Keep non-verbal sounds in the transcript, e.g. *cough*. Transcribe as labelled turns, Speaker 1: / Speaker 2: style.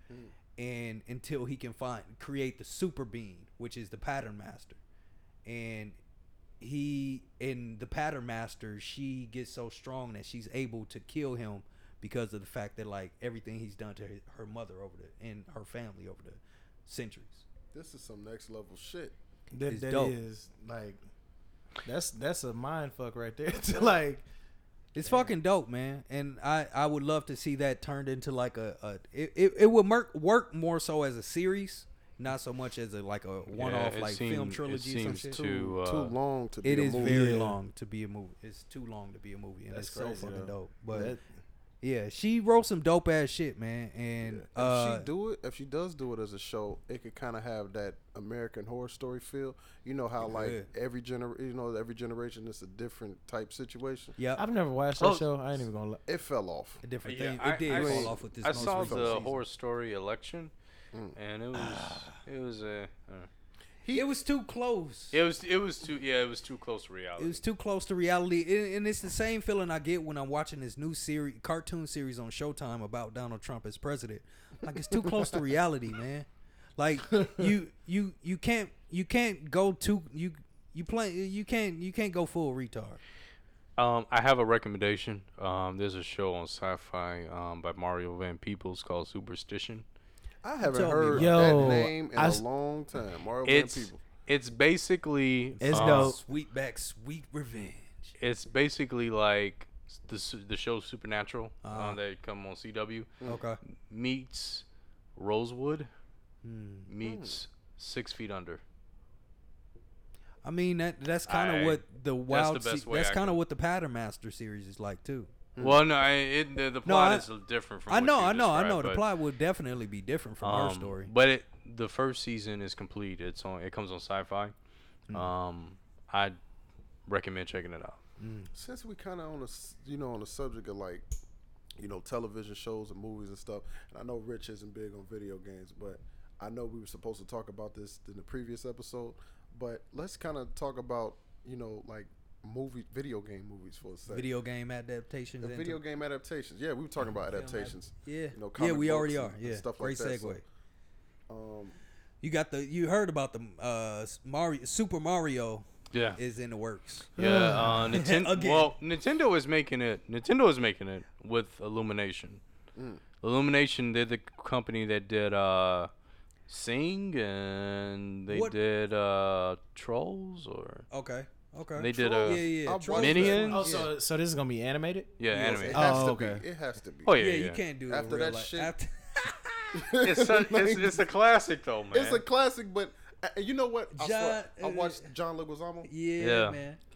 Speaker 1: And until he can find create the super being, which is the pattern master. And he in the pattern master, she gets so strong that she's able to kill him because of the fact that like everything he's done to her, her mother over the and her family over the centuries.
Speaker 2: This is some next level shit.
Speaker 3: That,
Speaker 1: It's
Speaker 3: that
Speaker 1: dope.
Speaker 3: is, like that's that's a mind fuck right there. *laughs* to like
Speaker 1: It's fucking dope, man, and I, I would love to see that turned into like a, a it, it, it would mer- work more so as a series, not so much as a like a one-off
Speaker 4: it
Speaker 1: like film
Speaker 4: seemed-
Speaker 1: trilogy
Speaker 4: It
Speaker 1: or some
Speaker 4: seems
Speaker 1: shit.
Speaker 4: too.
Speaker 2: too
Speaker 4: uh,
Speaker 2: long to be
Speaker 1: It
Speaker 2: a
Speaker 1: is
Speaker 2: movie.
Speaker 1: very
Speaker 3: Yeah.
Speaker 1: long to be a movie. It's too long to be a movie, and
Speaker 3: That's
Speaker 1: it's so
Speaker 3: crazy,
Speaker 1: fucking
Speaker 3: though.
Speaker 1: dope. But
Speaker 3: That-
Speaker 1: yeah, she wrote some dope ass shit, man. And
Speaker 2: If
Speaker 1: uh,
Speaker 2: she do it, if she does do it as a show, it could kind of have that American Horror Story feel. You know how like
Speaker 1: Yeah.
Speaker 2: every gener, you know every generation is a different type situation.
Speaker 1: yeah,
Speaker 3: I've never watched that
Speaker 4: Oh.
Speaker 3: show. I ain't even gonna. Lie.
Speaker 2: It fell off.
Speaker 1: a different
Speaker 4: Yeah,
Speaker 1: thing.
Speaker 4: I-
Speaker 1: it did
Speaker 4: I
Speaker 1: fall
Speaker 4: saw-
Speaker 1: off with this.
Speaker 4: I
Speaker 1: most
Speaker 4: saw
Speaker 1: recent
Speaker 4: the
Speaker 1: season.
Speaker 4: horror story election,
Speaker 2: Mm.
Speaker 4: and it was
Speaker 1: *sighs*
Speaker 4: it was a. Uh,
Speaker 1: it was too close.
Speaker 4: it was it was too yeah it was too close to reality.
Speaker 1: It was too close to reality, and, and it's the same feeling I get when I'm watching this new series, cartoon series on Showtime about Donald Trump as president. Like it's too close to reality, man. Like you, you, you can't, you can't go too, you, you play, you can't, you can't go full retard.
Speaker 4: Um, I have a recommendation. Um, there's a show on Sci-Fi um, by Mario Van Peebles called Superstition.
Speaker 2: I haven't
Speaker 1: told me
Speaker 2: heard
Speaker 3: about
Speaker 2: that
Speaker 3: Yo,
Speaker 2: name in
Speaker 3: I
Speaker 2: a
Speaker 3: s-
Speaker 2: long time.
Speaker 1: Oh,
Speaker 2: Mario Van
Speaker 4: It's
Speaker 2: People.
Speaker 4: it's basically
Speaker 3: It's
Speaker 4: um,
Speaker 3: dope.
Speaker 1: Sweet back, sweet revenge.
Speaker 4: It's basically like s- the su- the show Supernatural uh,
Speaker 1: Uh-huh.
Speaker 4: that come on CW
Speaker 2: Mm.
Speaker 1: Okay.
Speaker 4: meets Rosewood
Speaker 1: Hmm.
Speaker 4: meets Six Feet Under.
Speaker 1: I mean that that's kind
Speaker 4: I-
Speaker 1: of what the wild.
Speaker 4: the best
Speaker 1: se-
Speaker 4: way
Speaker 1: that's
Speaker 4: I
Speaker 1: kind of
Speaker 4: can-
Speaker 1: what the Pattern Master series is like too.
Speaker 4: Well, no, I, it, the, the plot
Speaker 1: Hmm. I-
Speaker 4: is different from
Speaker 1: I
Speaker 4: what
Speaker 1: know,
Speaker 4: you
Speaker 1: I know, I
Speaker 4: described,
Speaker 1: know. The
Speaker 4: but-
Speaker 1: plot would definitely be different from her
Speaker 4: Um,
Speaker 1: story.
Speaker 4: But it the first season is complete. It's on. It comes on Sci-Fi.
Speaker 1: Hmm.
Speaker 4: Um, I recommend checking it out.
Speaker 2: Since we kind of on the s- you know on the subject of like you know television shows and movies and stuff, and I know Rich isn't big on video games, but I know we were supposed to talk about this in the previous episode, but let's kind of talk about you know like movie video game movies for a second.
Speaker 1: video game adaptations.
Speaker 2: The
Speaker 1: into-
Speaker 2: video game adaptations. Yeah, we were talking about adaptations.
Speaker 1: Yeah.
Speaker 2: You know,
Speaker 1: yeah,
Speaker 2: comic
Speaker 1: we
Speaker 2: books
Speaker 1: already
Speaker 2: and-
Speaker 1: are.
Speaker 2: and
Speaker 1: Yeah.
Speaker 2: stuff
Speaker 1: Great
Speaker 2: like that, so-
Speaker 1: segue.
Speaker 2: Um,
Speaker 1: You got the you heard about the uh Mario Super Mario
Speaker 4: Yeah.
Speaker 1: is in the works.
Speaker 4: Yeah,
Speaker 1: *laughs*
Speaker 4: uh, Nintendo.
Speaker 1: Again.
Speaker 4: well, Nintendo is making it. Nintendo is making it with Illumination. Mm. Illumination, they're the company that did uh, Sing and they
Speaker 1: What-
Speaker 4: did uh, Trolls or
Speaker 1: Okay. Okay.
Speaker 4: they did uh,
Speaker 1: yeah,
Speaker 4: a
Speaker 1: yeah,
Speaker 2: I
Speaker 1: yeah.
Speaker 2: watched
Speaker 1: Trolls
Speaker 4: that. Minions?
Speaker 1: one,
Speaker 3: Oh,
Speaker 1: yeah.
Speaker 3: so so this is gonna be animated?
Speaker 4: yeah,
Speaker 2: yes,
Speaker 4: anime.
Speaker 2: It has
Speaker 3: Oh,
Speaker 2: to
Speaker 3: okay.
Speaker 2: be. It has to be.
Speaker 4: oh
Speaker 1: Uh,
Speaker 2: *laughs*
Speaker 1: yeah,
Speaker 4: yeah, yeah.
Speaker 1: you can't do it
Speaker 2: After
Speaker 1: in real
Speaker 2: that
Speaker 1: life.
Speaker 2: shit-
Speaker 1: After- *laughs*
Speaker 4: It's, such, it's it's a classic though, man.
Speaker 2: It's a classic, but uh, you know what? I, swear,
Speaker 1: John-
Speaker 2: I watched John Leguizamo.
Speaker 1: yeah,
Speaker 4: Yeah.
Speaker 1: man.